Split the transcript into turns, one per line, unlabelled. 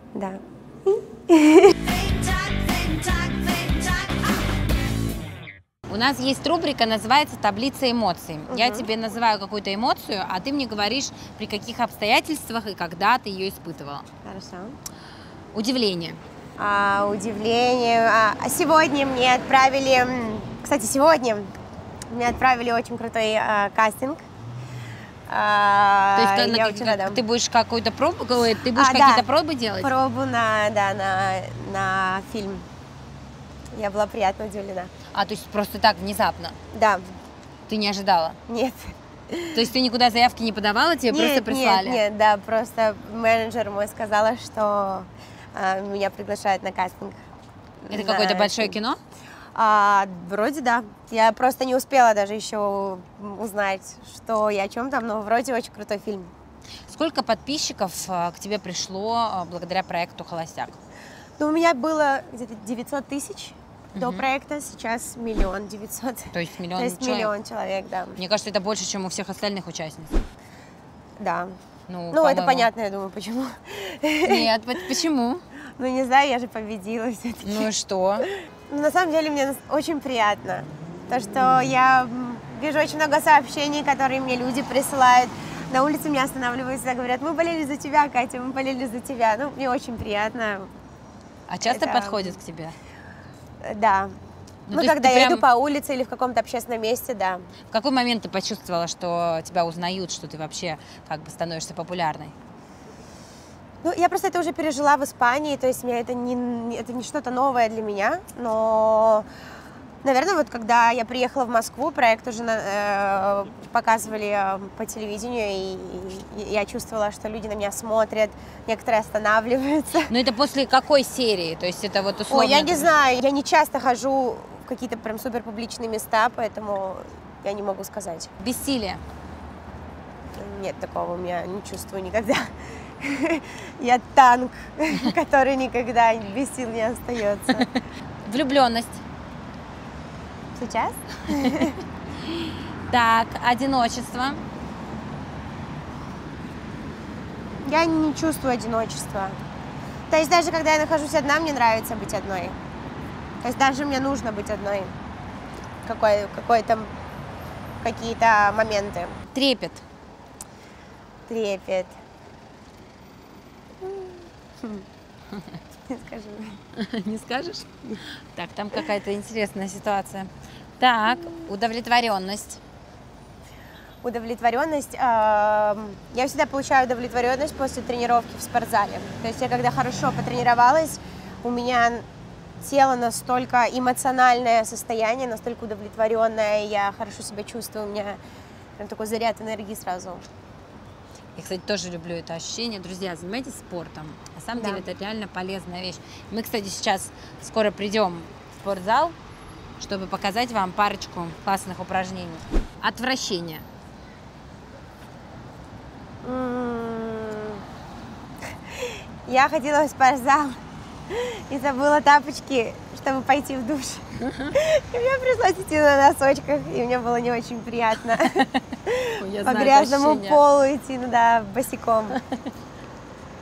да.
У нас есть рубрика, называется «Таблица эмоций». Я тебе называю какую-то эмоцию, а ты мне говоришь, при каких обстоятельствах и когда ты ее испытывала.
Хорошо.
Удивление.
А, удивление. А, а сегодня мне отправили, кстати, сегодня мне отправили очень крутой а, кастинг. А,
То есть на-
очень рада.
ты будешь какую-то пробу, ты будешь
А, да.
какие-то пробы делать?
Пробу на, да, на, на фильм. Я была приятно удивлена.
А, то есть просто так, внезапно?
Да,
Ты не ожидала?
нет.
То есть ты никуда заявки не подавала, тебе просто прислали?
Нет, нет, да, просто менеджер мой сказала, что меня приглашают на кастинг.
Это
на
какое-то большое кино?
А, вроде да. Я просто не успела даже еще узнать, что и о чем там, но вроде очень крутой фильм.
Сколько подписчиков а, к тебе пришло а, благодаря проекту «Холостяк»?
Ну, у меня было где-то 900 тысяч до
Мгм.
проекта, сейчас миллион девятьсот.
То есть миллион
То есть
человек.
миллион человек, да.
Мне кажется, это больше, чем у всех остальных участниц.
Да.
Ну,
Ну, это понятно, я думаю, почему.
Нет, по- почему?
Ну, не знаю, я же победила все-таки.
Ну и что?
Ну, на самом деле мне очень приятно. То, что я вижу очень много сообщений, которые мне люди присылают. На улице меня останавливаются и говорят, мы болели за тебя, Катя, мы болели за тебя. Ну, мне очень приятно,
А часто
Это-
подходят к тебе?
да.
Ну,
Ну, когда я
прям-
иду по улице или в каком-то общественном месте, да.
В какой момент ты почувствовала, что тебя узнают, что ты вообще как бы становишься популярной?
Ну, я просто это уже пережила в Испании, то есть мне это не, это не что-то новое для меня, но, наверное, вот когда я приехала в Москву, проект уже э, показывали э, по телевидению, и, и я чувствовала, что люди на меня смотрят, некоторые останавливаются.
Ну это после какой серии? То есть это вот условно...
Ой, я не знаю, я не часто хожу в какие-то прям супер публичные места, поэтому я не могу сказать.
Бессилие.
Нет такого у меня, не чувствую никогда. Я танк, который никогда без сил не остается.
Влюбленность.
Сейчас?
Так, одиночество.
Я не чувствую одиночества. То есть даже когда я нахожусь одна, мне нравится быть одной. То есть даже мне нужно быть одной. Какой, какой-то какие-то моменты.
Трепет.
Трепет. Не скажу.
Не скажешь? Так, там какая-то интересная ситуация. Так, удовлетворенность.
Удовлетворенность. эм, Я всегда получаю удовлетворенность после тренировки в спортзале. То есть я когда хорошо потренировалась, у меня тело настолько эмоциональное состояние, настолько удовлетворенное, я хорошо себя чувствую, у меня прям такой заряд энергии сразу.
Я, кстати, тоже люблю это ощущение. Друзья, занимайтесь спортом. На самом
Да.
деле это реально полезная вещь. Мы, кстати, сейчас скоро придем в спортзал, чтобы показать вам парочку классных упражнений. Отвращение.
М, Я ходила в спортзал и забыла тапочки, чтобы пойти в душ. И мне пришлось идти на носочках, и мне было не очень приятно по грязному полу идти, ну да, босиком.